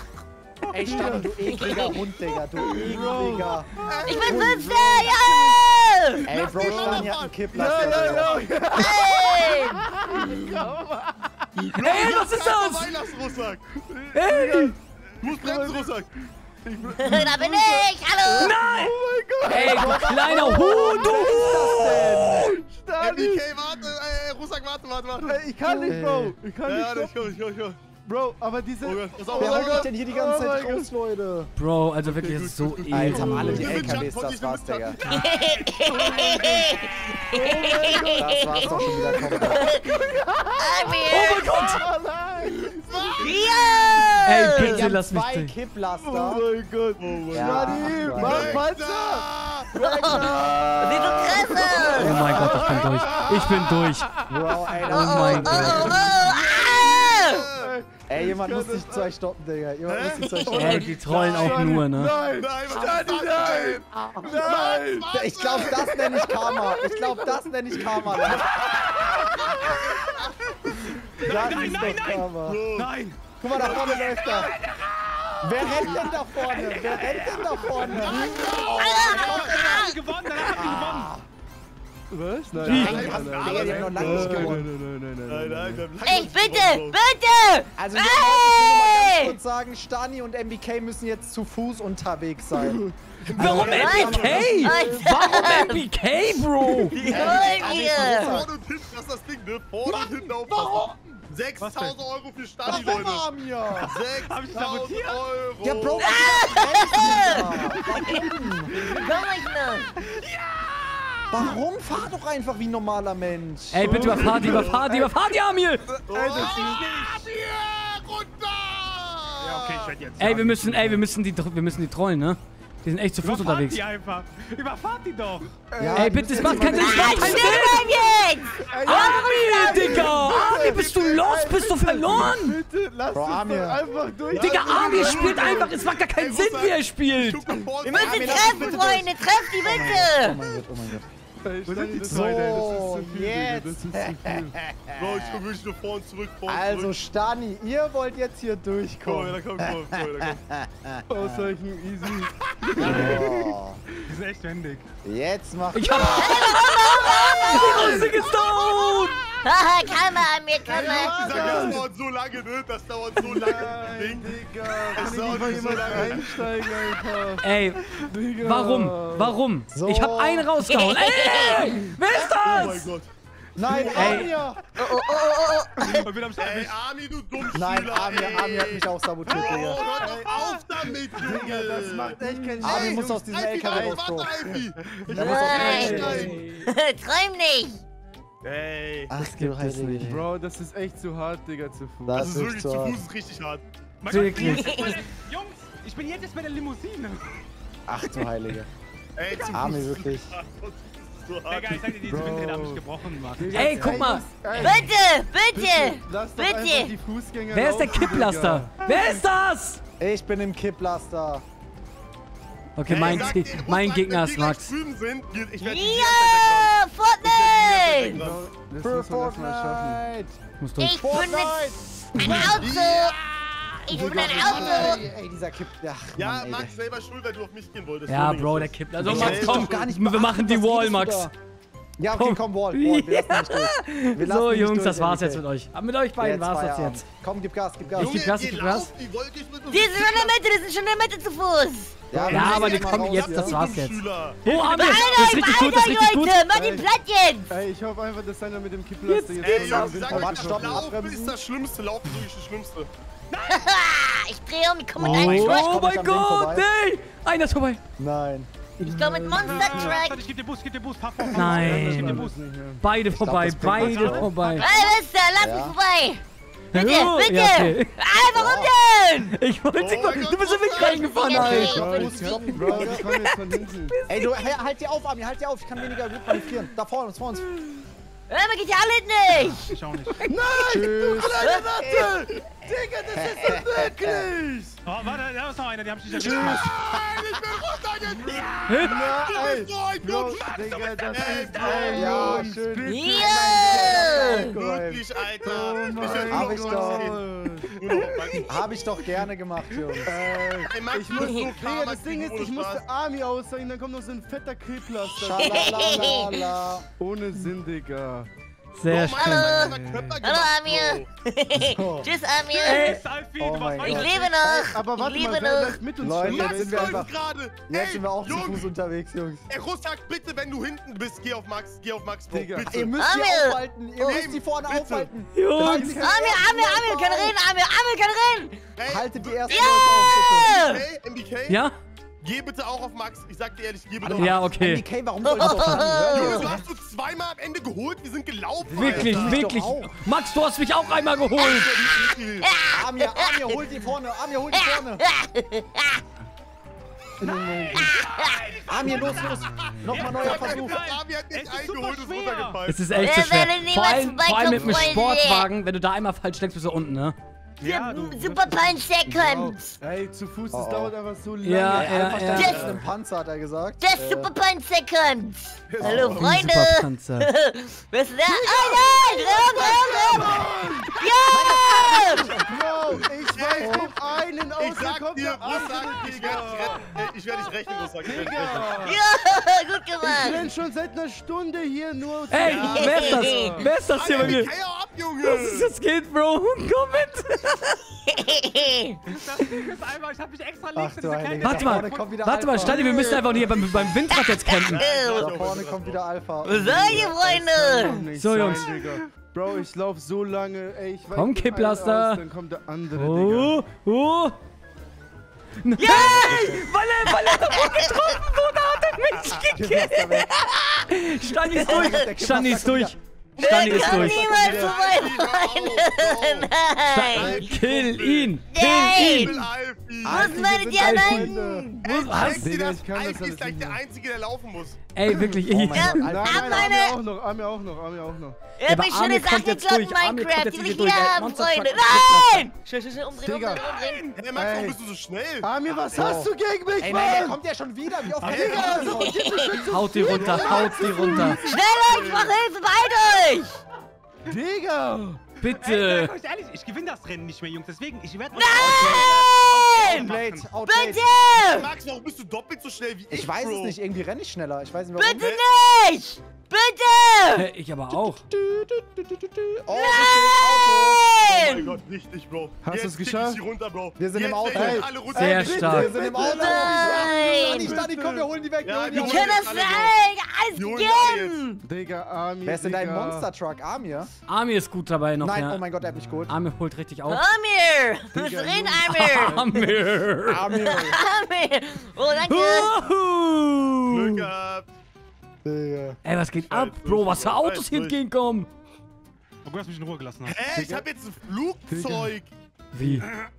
Ey, Steini, du ekliger Hund, Digga, du ekliger. Ich bin ja! Ey, Bro, Steini hat einen Kipplaster, Digga. Hey! Ey, was ist das? Weihnachtsrucksack. Ey. Du musst bremsen, Rucksack. Da bin ich, hallo! Nein. Ey, du kleiner Huhn, du Huhn. Stani. MDK, warte, ey, Rucksack, warte, warte, warte. Ey, Ich kann nicht, Bro. Ich kann Ja, ja, nicht ich komm, ich komm, ich komm. Bro, aber diese... Oh Gott, auf, Wer holt auf. mich denn hier die ganze Oh Zeit mein raus, Leute? Bro, also wirklich, das ist so Alter, eklig. haben alle die LKWs, das war's, Digga. von Das war's doch schon wieder, komm. Oh mein Gott. Oh nein. Ja! Ey, bitte lass mich zwei drin. Oh Kipplaster. mein Gott. Ja, Stani, ach, mach Mann. Panzer. Wie du Oh mein Gott, ich bin durch. Ich bin durch. Bro, ey, Oh mein Oh, oh, Gott. Oh, ah! Ey, jemand muss sich zwei stoppen, Digga. Jemand muss sich zwei stoppen. Ey, die trollen auch nur, ne? Nein! Nein, was Nein, das nein! Nein! Ich glaube, das nenne ich Karma. Ich glaube, das nenne ich Karma. Das nein, nein, nein. Karma. Nein! Guck mal, da vorne läuft er. Wer rennt denn da vorne? Wer rennt denn da vorne? Dann hat sie gewonnen, dann hat sie gewonnen. Was? Nein, nein, nein, nein, nein, haben nein, nein, nein, nein, Nein, nein, nein, nein. haben bitte, bitte! Also, jetzt muss ich nur mal ganz Hey! kurz sagen, Stani und MBK müssen jetzt zu Fuß unterwegs sein. Warum MBK? Warum MBK, Bro? Hol mir! Vorne und hinten, das ist das Ding, ne? Vorne und hinten aufpassen. 6000 Euro für Stani, Warum Leute. war mir? Hab ich 6000 sabotiert? Euro. Ja, Bro, Komm ich noch! Warum? Fahr doch einfach wie ein normaler Mensch. Ey, bitte überfahr die, überfahr die, überfahr die, Amir! Ja, okay, ich werde jetzt. Ey, wir müssen, ey, wir müssen die, wir müssen die trollen, ne? Die sind echt zu Fuß Überfahrt unterwegs. die einfach. Überfahrt die doch. Ja, Ey, bitte, es macht keinen Sinn, macht keinen Sinn! Jetzt! Amir, Digga! Amir, bist du los? Bist du verloren? Bitte, lass Bro, doch einfach durch. Digga, Amir spielt einfach, es macht gar keinen Sinn, wie er spielt! Wir müssen treffen, Freunde! Treff die Oh bitte! mein Gott, oh mein Gott. Ey, Stani, das So, ey, das ist zu viel, jetzt. Das ist zu viel. Bro, ich guck wirklich nur vor und zurück, vor und Also, zurück. Stani, ihr wollt jetzt hier Komm, durchkommen. da komm, komm, komm, da komm. Ausweichen, easy. Oh, Die sind echt wendig. jetzt macht Ich hab... Die Rustik ist tot! Haha, Karma an mir, sag, das dauert so lange, ne? Das dauert so lange. Ding. Digga. Kann dauert nicht so lange. einsteigen, Alter. Ey, Digga. warum? Warum? So. Ich hab einen rausgehauen. Ey, wer ist Oh mein das? Gott. Nein, Amir! Und wir haben es Ey, erwischt. Armin, du Dummschüler, Nein, Amir, ey. Amir hat mich auch sabotiert, Oh, Digga. hör doch auf damit, Junge. Digga, das macht echt keinen Sinn. muss aus diesem LKW nein, raus, Bro. Nein. Träum nicht! Ey. Ach, gibt du es nicht. Bro, das ist echt zu hart, Digga, zu Fuß. Das Das ist ist wirklich zu Fuß ist richtig hart. Wirklich. Jungs, ich bin jetzt bei der Limousine. Ach du Heilige. Ey, zu ist wirklich. Geil, ich sag dir, Bro. Windräder haben mich gebrochen, Mann. Digga, Ey, guck mal. Ey, Bitte, bitte! Bitte. die Fußgänger Wer ist der Kipplaster? Wer ist das? Ich bin im Kipplaster. Okay, Ey, mein, dir, mein Gegner ist die Max. sind, ich werde Ja! Fortnite! die Digga. schaffen. Fortnite. Ich bin Fortnite. ein Auto! Ich bin ein Auto! Ey, ey, dieser Kipp. Ach, Ja, Mann, ey, Max selber schuld, weil du auf mich gehen wolltest. Ja, Bro, der ist kippt. Also Ich Max, komm, gar nicht wir machen die Wall, Max. Ja, okay, komm, Wall. Wall. Wir lassen nicht durch. Wir lassen So, Jungs, durch, das war's jetzt mit euch. Aber mit euch beiden war's das jetzt. Komm, gib Gas, gib Gas. Junge, geb Gas, ich geb Gas. die wollt nicht mit uns Die sind schon in der Mitte, die sind schon in der Mitte zu Fuß! wir Ja, müssen aber die kommen jetzt, das war's jetzt. Schüler. Oh, Amir, das ist richtig gut, das ist richtig gut. Leute! Mach den platt jetzt! Ey, ich hoffe einfach, dass einer mit dem Kipplaster jetzt, Ey, Jungs, sind. sag Warte, mal, stopp, Laufen ist das Schlimmste. Laufen ist wirklich das Schlimmste. Ich drehe um, ich komme mit einem Oh, Truck! komm mein ich am Ding Gott, ey! Einer ist vorbei. Nein. Ich komme mit Monster Warte, Truck! ich geb dir Bus, gib dir fahr vor. vor. Nein. Ich geb dir mehr. Beide vorbei, beide vorbei. Hey, Mister, lass mich vorbei! Bitte, Oh, bitte! ja, okay. Ah, warum denn? Ich wollte Oh doch, mein du bist in mich reingefahren, Alter. Ey, du, halt dir auf, Ami, halt dir auf. Ich kann weniger gut manövrieren. Da vorne, vor uns. Hör mal, geht ja alle nicht! Ich auch nicht. Tschüss. Digga, das ist so wirklich! Oh, warte, da ist noch einer, die haben sich erwischt. Nein, ich bin runtergegangen. Na, ey, So ein Dummscheiß. Digga, das ist... Ey, Ja, schön. Ja! Wirklich, Alter. Oh Hab ich doch. Hab ich doch gerne gemacht, Jungs. Ey, Max, Ich du muss, bist so Digga, das Ding ist, ich musste Army aussagen, dann kommt noch so ein fetter Killplaster. Ohne Sinn, Digga. Sehr schön. Hallo, gemacht, Amir! Bro. Tschüss, Amir! Alfie, Oh du mein warst Ich lebe noch! Aber Ich warte lebe mal, noch! mit uns? Leute, jetzt sind wir einfach- gerade. Jetzt sind wir auch zu Jungs, Fuß unterwegs, Jungs. Ey, Russak, bitte, wenn du hinten bist, geh auf Max, geh auf Max, Bro. Digga. Bitte. Ihr müsst die Amir. aufhalten. Ihr müsst die vorne Bitte. aufhalten. Jungs. Die Amir, Amir, Amir kann reden! Amir, Amir kann reden! Ey, Haltet die ersten Leute auf, bitte. Ja! MBK, MBK, Ja? Geh bitte auch auf Max. Ich sag dir ehrlich, geh bitte auf Ja, Max. okay. MBK, warum soll ich? Hör Junge, du hast uns zweimal am Ende geholt, wir sind gelaufen, Wirklich, Alter. wirklich. Max, du hast mich auch einmal geholt. Amir, Amir, hol die vorne. Amir, hol die vorne. Amir, los, los. Nochmal neuer Versuch. Fabi hat Es nicht ist super eingeholt, ist runtergefallen. Es ist echt Wir so schwer. Vor allem, vor allem mit dem. Sportwagen, wenn du da einmal falsch lenkst, bist du unten, ne? Ja, du. Super Punch Second. Ey, zu Fuß, das Oh, oh. dauert einfach so lange. Ja, Ey, ja, Alpha ja. stand in einem Panzer, hat er gesagt. Der Äh, Super Punch Second. Hallo, Ein Freunde. Superpanzer. Wer ist der? Oh nein! Um, dreh um, dreh um. Ja! Bro, ich weiß noch einen aus Ich sag kommt dir, andere, ich werde dich retten. Ich. Ich retten. Digga. Ja, gut Ich gemacht. bin schon seit einer Stunde hier nur. Ey, Ja. wer ist das? Wer ist das hier bei mir? Junge! Was ist das geht, Bro? Komm mit. Das Ding ist einfach, ich hab mich extra Ach links in du diese kleine... Warte Da mal. Warte mal. Stani, wir müssen einfach hier beim, beim Windrad jetzt campen. Da vorne kommt wieder Alpha. Was ihr, Freunde? So, Jungs. Bro, ich lauf so lange. Ey, ich weiß Komm, Kipplaster. Dann kommt der andere, Oh, oh. Nein! Weil er, weil er davon getroffen wurde, hat er mich gekillt. Stani ist durch. Stani ist durch. Stani ist Komm durch. niemals vorbei, Freunde. Nein. Kill ihn. Kill Nein. ihn. Sind Diamanten? Ey, Was? Digga, das. ich kann das ist gleich der. Einzige, der laufen muss. Ey, wirklich. Oh Ich, mein Gott, Digga. Alpha. Nein, nein, meine- Arme auch noch, Arme auch noch, Arme auch noch. Hat aber mich Armin schöne Sachen kommt jetzt geklappt, durch. Armin kommt Minecraft. jetzt Die durch. hier Er haben, Freunde. Nein! Schnell, schnell, schnell, umdrehen, umdrehen, umdrehen. Hey, Max, warum bist du so schnell? Armin, was hast du gegen mich, Ey, nein, der Mann? kommt ja schon wieder. Wie oft Digga, so das Haut die runter, haut die runter. Schneller, ich brauche Hilfe, beeilt euch! Digga. Ey, Bitte. sag euch ehrlich, ich gewinne das Rennen nicht mehr, Jungs. Deswegen, ich werde Nein! Outplayed, outplayed. Bitte! Max, warum bist du doppelt so schnell wie ich, Ich weiß Bro? es nicht, irgendwie renne ich schneller. Ich weiß nicht warum. Bitte nicht! Bitte! Ich aber auch. Oh, Nein! Gott, richtig, Bro. Hast kick ich geschafft? runter, Bro. Wir sind Jetzt im Auto. Ey, alle runter. Sehr Bitte. stark. wir sind im Auto. Nein. Stani, komm, wir holen die weg. Wir Ja, kann weg. das nicht! Die Alles gehen! Digga, Armin. Wer ist denn dein Digga. Monster Truck? Amir? Amir ist gut dabei noch. Nein, ja. oh mein Gott, der hat mich geholt. Amir holt richtig auf. Amir! Du bist drin, Amir! Amir. Amir. Amir! Oh, danke! Glück gehabt. Digga. Ey, was geht ab, Bro? Was für Autos hier entgegenkommen? Oh, du hast mich in Ruhe gelassen. Hast. Hä, ich hab jetzt ein Flugzeug. Wie?